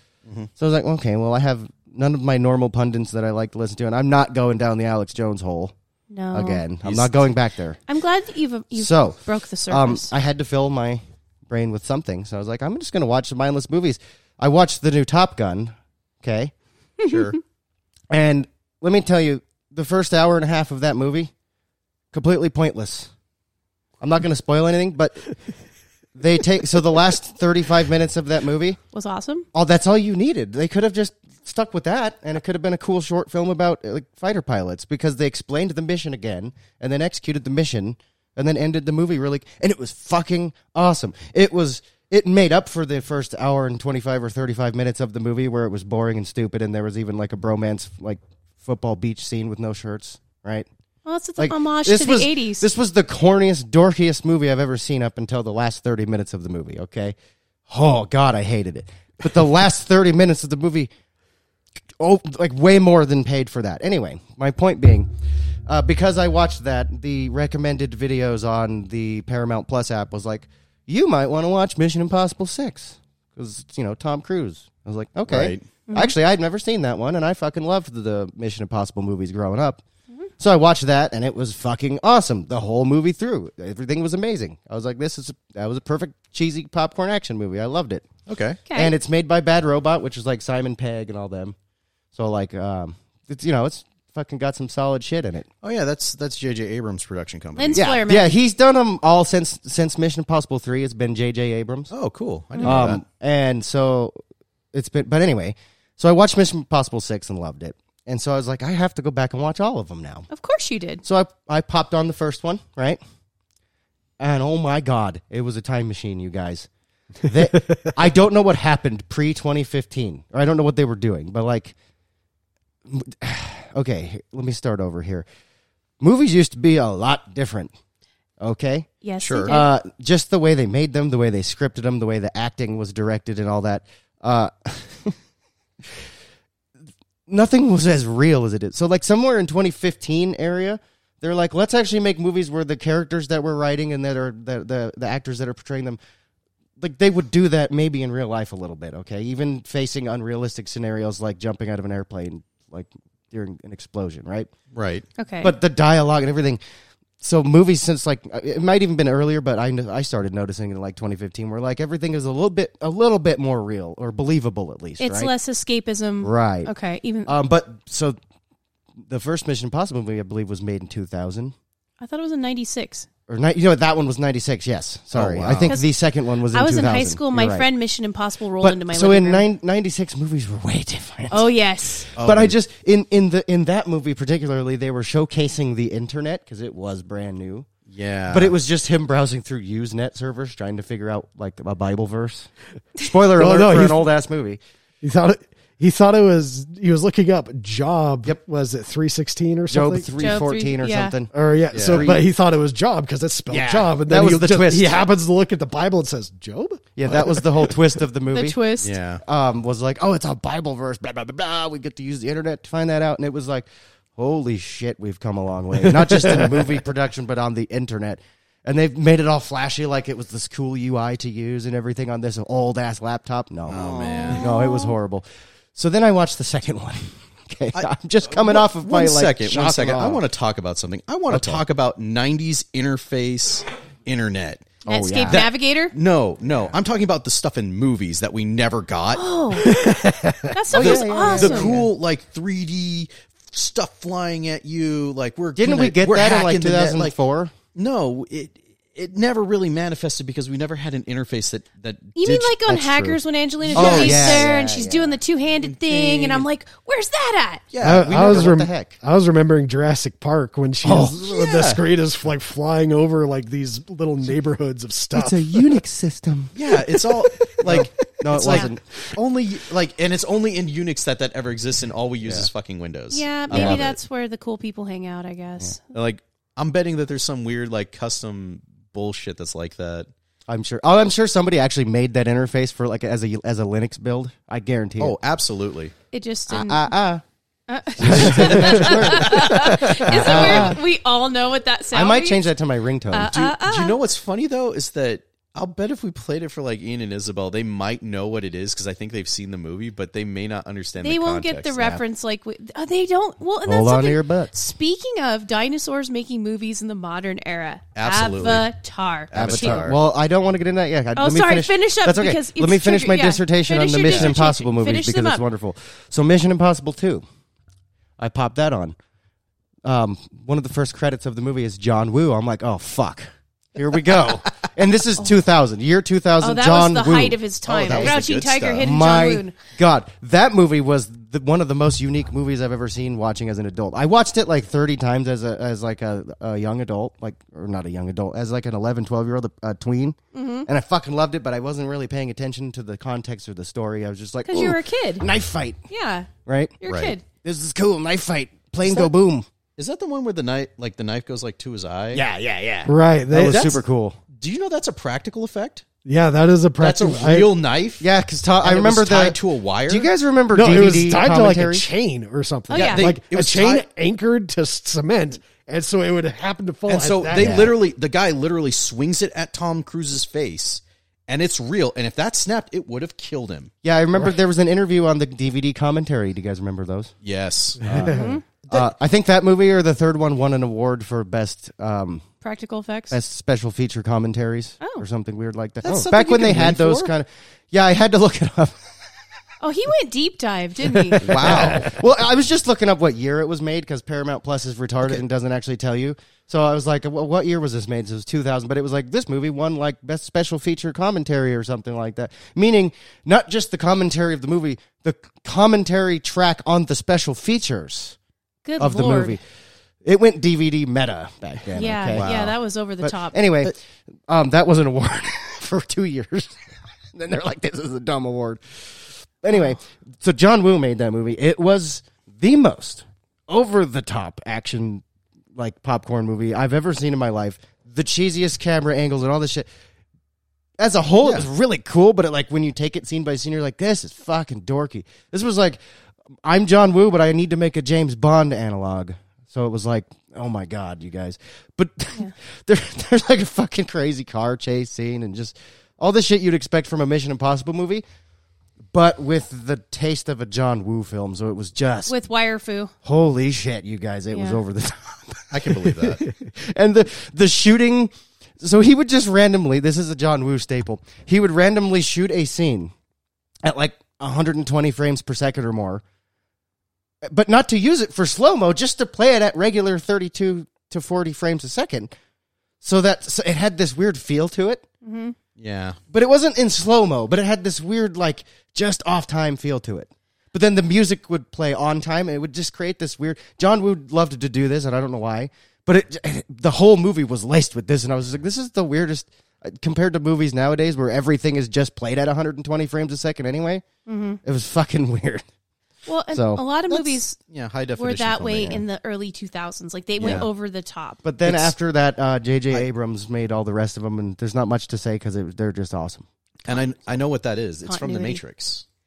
So I was like, okay, well, I have none of my normal pundits that I like to listen to, and I'm not going down the Alex Jones hole No. again. I'm He's- not going back there. I'm glad that you've you So, broke the Um, surface. I had to fill my brain with something, so I was like, I'm just going to watch some mindless movies. I watched the new Top Gun. Okay, Sure. and let me tell you, the first hour and a half of that movie, completely pointless. I'm not going to spoil anything, but they take so the last 35 minutes of that movie, was awesome. all Oh, that's all you needed. They could have just stuck with that, and it could have been a cool short film about like fighter pilots because they explained the mission again and then executed the mission and then ended the movie really. And it was fucking awesome. It was. It made up for the first hour and twenty five or thirty five minutes of the movie where it was boring and stupid, and there was even like a bromance like football beach scene with no shirts. Right. Well, it's, it's Like a homage this to was the 80s. this was the corniest, dorkiest movie I've ever seen up until the last thirty minutes of the movie. Okay, oh god, I hated it. But the last thirty minutes of the movie, oh, like way more than paid for that. Anyway, my point being, uh, because I watched that, the recommended videos on the Paramount Plus app was like, you might want to watch Mission Impossible Six because you know Tom Cruise. I was like, okay. Right. Actually, I'd never seen that one, and I fucking loved the, the Mission Impossible movies growing up. So I watched that, and it was fucking awesome. The whole movie through, everything was amazing. I was like, "This is that was a perfect cheesy popcorn action movie. I loved it." Okay. okay. And it's made by Bad Robot, which is like Simon Pegg and all them. So like, um, it's you know, it's fucking got some solid shit in it. Oh yeah, that's that's JJ Abrams production company. Lens flare, man. yeah, he's done them all since since Mission Impossible Three. It's been J.J. Abrams. oh cool. I didn't know that. Um, and so it's been, but anyway, so I watched Mission Impossible 6 and loved it. And so I was like, I have to go back and watch all of them now. Of course you did. So I, I popped on the first one, right? And oh my God, it was a time machine, you guys. They, I don't know what happened pre 2015, or I don't know what they were doing, but like, okay, let me start over here. Movies used to be a lot different, okay? Yes, Sure. You did. Uh, just the way they made them, the way they scripted them, the way the acting was directed, and all that. Uh, nothing was as real as it is. So, like somewhere in 2015 area, they're like, let's actually make movies where the characters that we're writing and that are the the, the actors that are portraying them. Like they would do that maybe in real life a little bit, okay? Even facing unrealistic scenarios like jumping out of an airplane, like during an explosion, right? Right. okay. but the dialogue and everything. So movies since like uh, it might even been earlier, but I kn- I started noticing in like 2015 where like everything is a little bit a little bit more real or believable at least. it's right? less escapism. right. Okay. Even Um, but so the first Mission Impossible movie I believe was made in 2000 I thought it was in 96. or ni- you know what, that one was 96. Yes, sorry, Oh, wow. I think 'Cause the second one was. In I was in 2000. high school. You're My right. friend Mission Impossible rolled But, into my so living in room. nine, 96 movies were way different. oh yes. but I just in in the in that movie particularly they were showcasing the internet because it was brand new. Yeah. But it was just him browsing through Usenet servers trying to figure out like a Bible verse. Spoiler Well, alert no, for he's- an old ass movie. He thought it, he thought it was he was looking up job. Yep. Was it three sixteen or Job something? three fourteen or yeah. something. or yeah, so Yeah. but he thought it was job because it's spelled Yeah, job, and that then was he the just- twist. He happens to look at the Bible and says Job. Yeah, that was the whole twist of the The movie. twist. yeah. um, was like, oh, it's a Bible verse, blah, blah, blah, blah. We get to use the internet to find that out. And it was like, holy shit, we've come a long way. Not just in movie production, but on the internet. And they've made it all flashy, like it was this cool UI to use and everything on this old ass laptop. No. Oh, man. No, it was horrible. So then I watched the second one. okay. I, am just coming off of my One like. second, one second. I want to. to talk about something. I want to talk about 90s interface internet. Netscape Oh, yeah. That- Navigator. No, no. I'm talking about the stuff in movies that we never got. That stuff was Oh, yeah, yeah, yeah. awesome. The cool like 3D stuff flying at you like we're Didn't gonna- we get we're that in hacking like the net, like- 2004? no, it it never really manifested because we never had an interface that that You mean did- like on that's Hackers true. when Angelina Oh, Jolie's yeah, there yeah, and she's yeah. doing the two-handed thing, and I'm like, "Where's that at?" Yeah, I, we I never- was what the rem- heck? I was remembering Jurassic Park when she is- when yeah. the screen is like flying over like these little neighborhoods of stuff. Unix system. yeah, it's all like No, it it's like wasn't. only like and it's only in Unix that that ever exists and all we use is fucking Windows. Uh, Yeah, I maybe love it. that's where the cool people hang out. I guess. Like, I'm betting that there's some weird, like, custom bullshit that's like that. I'm sure. Oh, I'm sure somebody actually made that interface for like as a as a Linux build. I guarantee. Oh, absolutely. It just didn't. it. Uh, is it weird? We all know what that sounds. Ah. I might change that to my ringtone. Do, do Uh-uh. you know what's funny though is that I'll bet if we played it for like Ian and Isabel, they might know what it is because I think they've seen the movie, but they may not understand. They the won't get the context. reference like we, oh, they don't. Well, and Hold that's on to something- your butts. Speaking of dinosaurs making movies in the modern era, Absolutely. Avatar. Avatar. Well, I don't want to get into that yet. Oh, Let me sorry, Finish, finish up That's okay. because Let me it's finish trigger- my yeah. dissertation Finish on your the Mission dissertation. Impossible movies Finish because them it's up. wonderful. So, Mission Impossible 2. I popped that on. Um, one of the first credits of the movie is John Woo. I'm like, oh, fuck. Here we go. and this is 2000, year 2000. Oh, that John was the Woo. Oh, height of his time. that was the Crouching good Tiger, stuff. Hidden John Woo. My God, that movie was the, one of the most unique movies I've ever seen watching as an adult. I watched it like 30 times as a as like a, a young adult, like or not a young adult, as like an 11, 12 year old, a, tween, Mm-hmm. and I fucking loved it. But I wasn't really paying attention to the context or the story. I was just like, Because you "Ooh, were a kid. knife fight, Yeah, right? you're Right. a kid. This is cool, knife fight, plane go boom. Is that the one where the knife, like the knife, goes like to his eye? Yeah, yeah, yeah. Right. They, That was that's- super cool. Do you know that's a practical effect? Yeah, that is a That's a practical. I- real knife. Yeah, because I And it was remember the tied to a wire? Do you guys remember no, DVD it was tied to like a commentary? chain or something. Oh, Yeah, yeah. they- like it was a chain tied- anchored to s- cement, and so it would happen to fall. And at so that they angle. literally, the guy literally swings it at Tom Cruise's face, and it's real. And if that snapped, it would have killed him. Yeah, I remember there was an interview on the DVD commentary. Do you guys remember those? Yes. Uh, I think that movie or the third one won an award for best um, Practical effects. best special feature commentaries or something weird like that. Oh. Oh. That's something Back you when they can had win those for? kind of, yeah, I had to look it up. oh, he went deep dive, didn't he? wow. well, I was just looking up what year it was made because Paramount Plus is retarded and doesn't actually tell you. So I was like, well, what year was this made? So it was 2000, but it was like this movie won like best special feature commentary or something like that. Meaning not just the commentary of the movie, the commentary track on the special features Good of the lord. movie. It went DVD meta back then. Yeah, okay? yeah, that was over the But top. Anyway, um, that was an award for two years. then they're like, "This is a dumb award." Anyway, so John Woo made that movie. It was the most over the top action like popcorn movie I've ever seen in my life. The cheesiest camera angles and all this shit. As a whole, it was really cool, but it, like when you take it scene by scene, you're like, "This is fucking dorky." This was like, "I'm John Woo, but I need to make a James Bond analog." So it was like, "Oh my god, you guys!" But there, there's like a fucking crazy car chase scene and just all the shit you'd expect from a Mission Impossible movie, but with the taste of a John Woo film. So it was just with wire foo. holy shit, you guys! It was Yeah. over the top I can believe that. and the the shooting so he would just randomly this is a john woo staple he would randomly shoot a scene at like 120 frames per second or more but not to use it for slow mo just to play it at regular 32 to 40 frames a second so that so it had this weird feel to it Yeah. but it wasn't in slow mo but it had this weird like just off time feel to it but then the music would play on time and it would just create this weird john woo loved to do this and i don't know why but it, the whole movie was laced with this and i was just like this is the weirdest uh, compared to movies nowadays where everything is just played at 120 frames a second anyway it was fucking weird Well, and So, a lot of movies Yeah. High definition. were that way filmmaking. in the early 2000s. Like they went Yeah. over the top. but then It's- after that uh, jj abrams made all the rest of them and there's not much to say because they're just awesome And I, I know what that is. It's from The Continuity. Matrix.